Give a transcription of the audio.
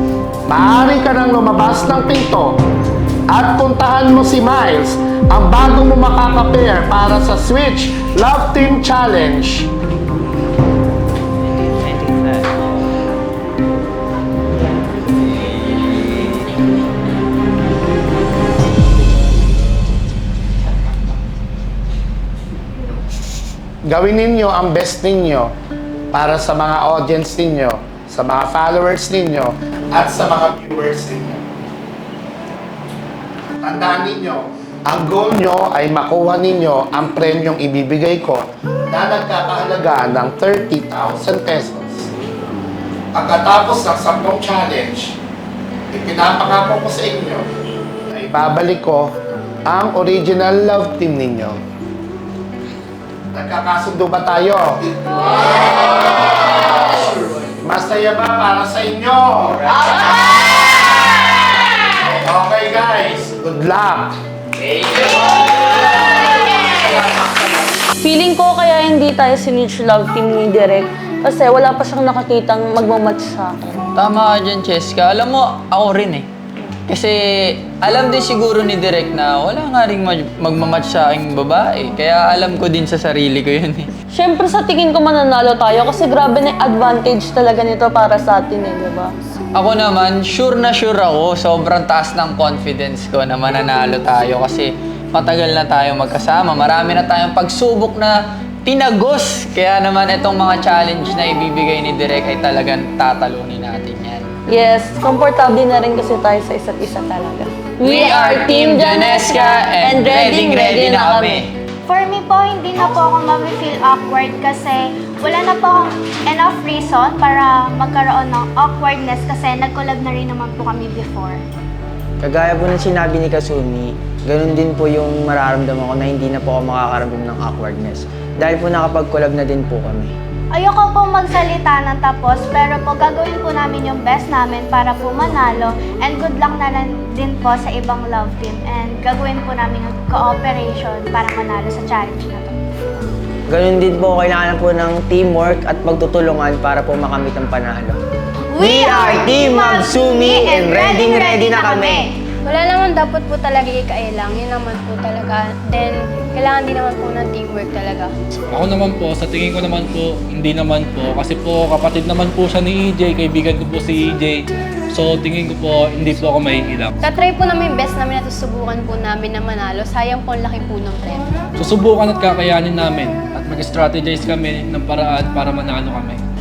maaari ka nang lumabas ng pinto puntahan mo si Miles, ang bago mo makakapair para sa Switch Love Team Challenge. Gawin ninyo ang best ninyo para sa mga audience ninyo, sa mga followers ninyo, at sa mga viewers ninyo. Tandaan ninyo, ang goal nyo ay makuha ninyo ang premyong ibibigay ko na nagkakahalaga ng 30,000 pesos. Pagkatapos ng sampung challenge, ipinapakako ko sa inyo na ibabalik ko ang original love team ninyo. Nagkakasundo ba tayo? Masaya ba para sa inyo? Okay guys, good luck! Feeling ko kaya hindi tayo sinitch love team ni Derek kasi wala pa siyang nakakitang magmamatch sa akin. Tama ka dyan, Cheska. Alam mo, ako rin eh. Kasi alam din siguro ni Direk na wala nga rin mag- magmamatch sa aking babae. Kaya alam ko din sa sarili ko yun eh. Siyempre sa tingin ko mananalo tayo kasi grabe na yung advantage talaga nito para sa atin eh, di ba? Ako naman, sure na sure ako. Sobrang taas ng confidence ko na mananalo tayo kasi matagal na tayo magkasama. Marami na tayong pagsubok na tinagos. Kaya naman itong mga challenge na ibibigay ni Direk ay talagang tatalunin natin yan. Yes, komportable na rin kasi tayo sa isa't isa talaga. We are Team Janesca and ready-ready na kami. For me po, hindi na po ako mami-feel awkward kasi wala na po akong enough reason para magkaroon ng awkwardness kasi nag-collab na rin naman po kami before. Kagaya po ng sinabi ni Kasumi, ganun din po yung mararamdaman ko na hindi na po ako makakaramdam ng awkwardness. Dahil po nakapag-collab na din po kami. Ayoko po magsalita ng tapos pero po gagawin po namin yung best namin para po manalo and good luck na lang din po sa ibang love team and gagawin po namin yung cooperation para manalo sa challenge na to. Ganun din po, kailangan po ng teamwork at pagtutulungan para po makamit ang panalo. We are Team Magsumi and ready-ready na kami! Wala naman dapat po talaga ikailang. Yun naman po talaga. Then, kailangan din naman po ng teamwork talaga. Ako naman po, sa tingin ko naman po, hindi naman po. Kasi po, kapatid naman po siya ni EJ, kaibigan ko po si EJ. So, tingin ko po, hindi po ako mahihilang. Katry po namin best namin at susubukan po namin na manalo. Sayang po ang laki po ng premyo. Susubukan at kakayanin namin at mag-strategize kami ng paraan para manalo kami.